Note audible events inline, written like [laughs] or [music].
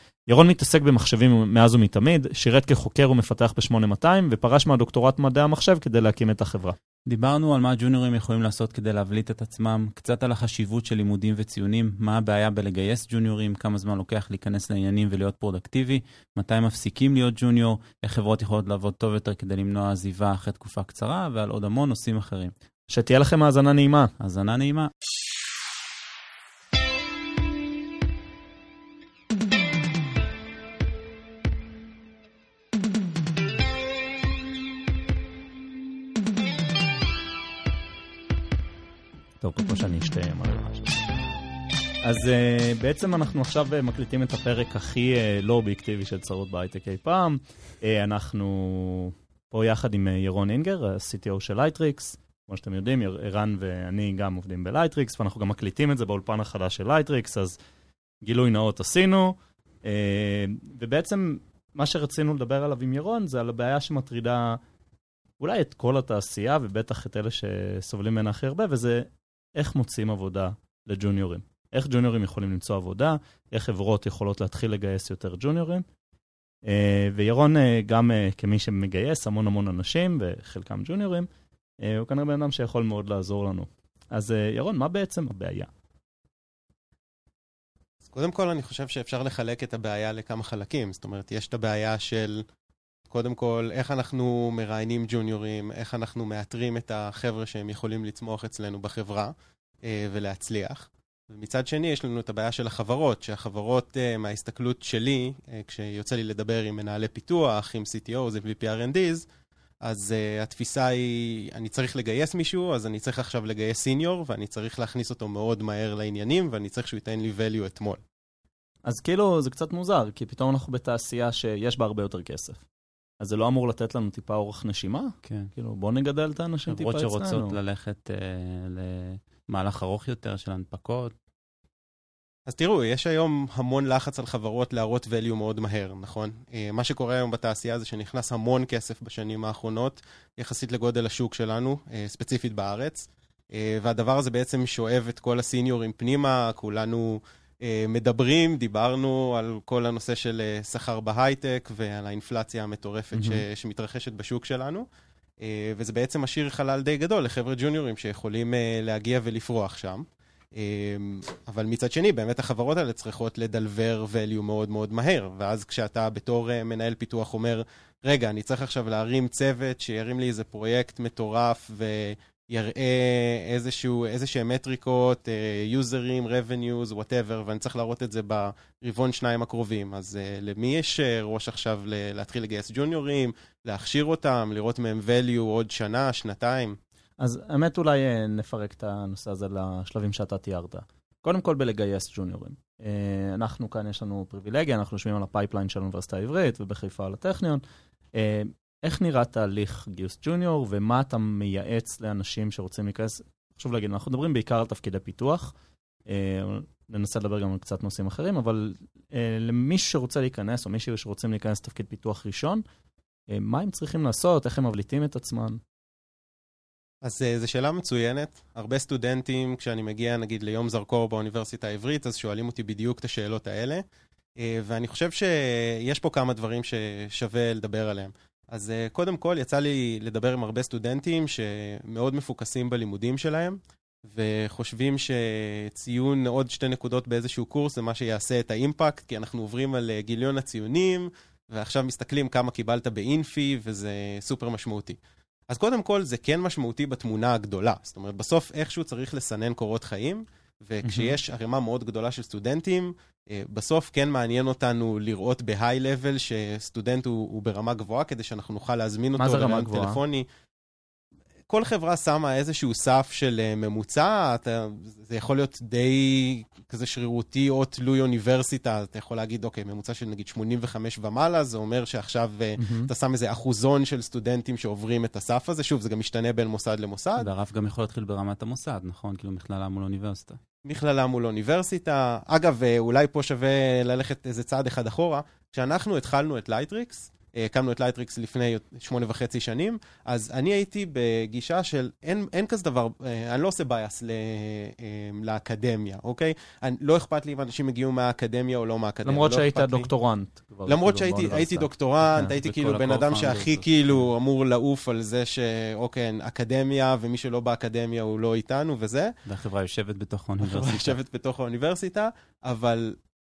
ירון מתעסק במחשבים מאז ומתמיד, שירת כחוקר ומפתח ב-8200, ופרש מהדוקטורט מדעי המחשב כדי להקים את החברה. דיברנו על מה ג'וניורים יכולים לעשות כדי להבליט את עצמם, קצת על החשיבות של לימודים וציונים, מה הבעיה בלגייס ג'וניורים, כמה זמן לוקח להיכנס לעניינים ולהיות פרודקטיבי, מתי מפסיקים להיות ג'וניור, איך חברות יכולות לעבוד טוב יותר כדי למנוע עזיבה אחרי תקופה קצרה, ועל עוד המון נושאים אחרים. שתהיה לכם האזנה נעימה. האזנה נעימה. טוב, כמו שאני אשתה מלא משהו. אז uh, בעצם אנחנו עכשיו uh, מקליטים את הפרק הכי uh, לא אובייקטיבי של צרות בהייטק אי פעם. Uh, אנחנו פה יחד עם uh, ירון אינגר, ה-CTO של לייטריקס. כמו שאתם יודעים, ערן ואני גם עובדים בלייטריקס, ואנחנו גם מקליטים את זה באולפן החדש של לייטריקס, אז גילוי נאות עשינו. Uh, ובעצם מה שרצינו לדבר עליו עם ירון זה על הבעיה שמטרידה אולי את כל התעשייה, ובטח את אלה שסובלים ממנה הכי הרבה, וזה איך מוצאים עבודה לג'וניורים. איך ג'וניורים יכולים למצוא עבודה, איך חברות יכולות להתחיל לגייס יותר ג'וניורים. אה, וירון, אה, גם אה, כמי שמגייס המון המון אנשים, וחלקם ג'וניורים, הוא כנראה בן אדם שיכול מאוד לעזור לנו. אז ירון, מה בעצם הבעיה? אז קודם כל, אני חושב שאפשר לחלק את הבעיה לכמה חלקים. זאת אומרת, יש את הבעיה של, קודם כל, איך אנחנו מראיינים ג'וניורים, איך אנחנו מאתרים את החבר'ה שהם יכולים לצמוח אצלנו בחברה ולהצליח. ומצד שני, יש לנו את הבעיה של החברות, שהחברות, uh, מההסתכלות שלי, uh, כשיוצא לי לדבר עם מנהלי פיתוח, עם CTOs, עם VPRNDs, אז uh, התפיסה היא, אני צריך לגייס מישהו, אז אני צריך עכשיו לגייס סיניור, ואני צריך להכניס אותו מאוד מהר לעניינים, ואני צריך שהוא ייתן לי value אתמול. אז כאילו, זה קצת מוזר, כי פתאום אנחנו בתעשייה שיש בה הרבה יותר כסף. אז זה לא אמור לתת לנו טיפה אורך נשימה? כן. כאילו, בוא נגדל את האנשים טיפה אצלנו. חברות שרוצות ללכת uh, למהלך ארוך יותר של הנפקות. אז תראו, יש היום המון לחץ על חברות להראות value מאוד מהר, נכון? אה, מה שקורה היום בתעשייה זה שנכנס המון כסף בשנים האחרונות, יחסית לגודל השוק שלנו, אה, ספציפית בארץ, אה, והדבר הזה בעצם שואב את כל הסיניורים פנימה, כולנו מדברים, דיברנו על כל הנושא של שכר בהייטק ועל האינפלציה המטורפת mm-hmm. שמתרחשת בשוק שלנו, וזה בעצם משאיר חלל די גדול לחבר'ה ג'וניורים שיכולים להגיע ולפרוח שם. אבל מצד שני, באמת החברות האלה צריכות לדלבר value מאוד מאוד מהר, ואז כשאתה בתור אה, מנהל פיתוח אומר, רגע, אני צריך עכשיו להרים צוות שירים לי איזה פרויקט מטורף ויראה איזשהו, איזשהם מטריקות, יוזרים, אה, revenues, whatever, ואני צריך להראות את זה ברבעון שניים הקרובים. אז uh, למי יש ראש עכשיו להתחיל לגייס ג'וניורים, להכשיר אותם, לראות מהם value עוד שנה, שנתיים? אז האמת אולי אה, נפרק את הנושא הזה לשלבים שאתה תיארת. קודם כל בלגייס ג'וניורים. אה, אנחנו כאן, יש לנו פריבילגיה, אנחנו יושבים על הפייפליין של האוניברסיטה העברית ובחיפה על הטכניון. אה, איך נראה תהליך גיוס ג'וניור ומה אתה מייעץ לאנשים שרוצים להיכנס? חשוב להגיד, אנחנו מדברים בעיקר על תפקידי פיתוח. ננסה לדבר גם על קצת נושאים אחרים, אבל למישהו שרוצה להיכנס, או מישהו שרוצים להיכנס לתפקיד פיתוח ראשון, מה הם צריכים לעשות, איך הם מבליטים את עצמם? אז זו שאלה מצוינת. הרבה סטודנטים, כשאני מגיע נגיד ליום זרקור באוניברסיטה העברית, אז שואלים אותי בדיוק את השאלות האלה. ואני חושב שיש פה כמה דברים ששווה לדבר עליהם. אז uh, קודם כל, יצא לי לדבר עם הרבה סטודנטים שמאוד מפוקסים בלימודים שלהם, וחושבים שציון עוד שתי נקודות באיזשהו קורס זה מה שיעשה את האימפקט, כי אנחנו עוברים על גיליון הציונים, ועכשיו מסתכלים כמה קיבלת באינפי, וזה סופר משמעותי. אז קודם כל, זה כן משמעותי בתמונה הגדולה. זאת אומרת, בסוף איכשהו צריך לסנן קורות חיים, וכשיש ערימה מאוד גדולה של סטודנטים, אה, בסוף כן מעניין אותנו לראות בהיי-לבל שסטודנט הוא, הוא ברמה גבוהה, כדי שאנחנו נוכל להזמין אותו לרעיון טלפוני. כל חברה שמה איזשהו סף של אה, ממוצע, אתה, זה יכול להיות די כזה שרירותי או תלוי אוניברסיטה, אתה יכול להגיד, אוקיי, ממוצע של נגיד 85 ומעלה, זה אומר שעכשיו mm-hmm. אתה שם איזה אחוזון של סטודנטים שעוברים את הסף הזה, שוב, זה גם משתנה בין מוסד למוסד. והרף גם יכול להתחיל ברמת המוסד, נכון? כאילו מכללה מול אוניברסיטה. מכללה מול אוניברסיטה. אגב, אולי פה שווה ללכת איזה צעד אחד אחורה. כשאנחנו התחלנו את לייטריקס, הקמנו את לייטריקס לפני שמונה וחצי שנים, אז אני הייתי בגישה של אין, אין כזה דבר, אני לא עושה בייס לאקדמיה, אוקיי? אני, לא אכפת לי אם אנשים הגיעו מהאקדמיה או לא מהאקדמיה. למרות לא שהיית דוקטורנט. למרות כאילו שהייתי דוקטורנט, [laughs] הייתי כאילו בן אדם שהכי כאילו אמור לעוף על זה שאוקיי, אקדמיה, ומי שלא באקדמיה הוא לא איתנו וזה. והחברה יושבת בתוך האוניברסיטה. החברה יושבת בתוך האוניברסיטה, אבל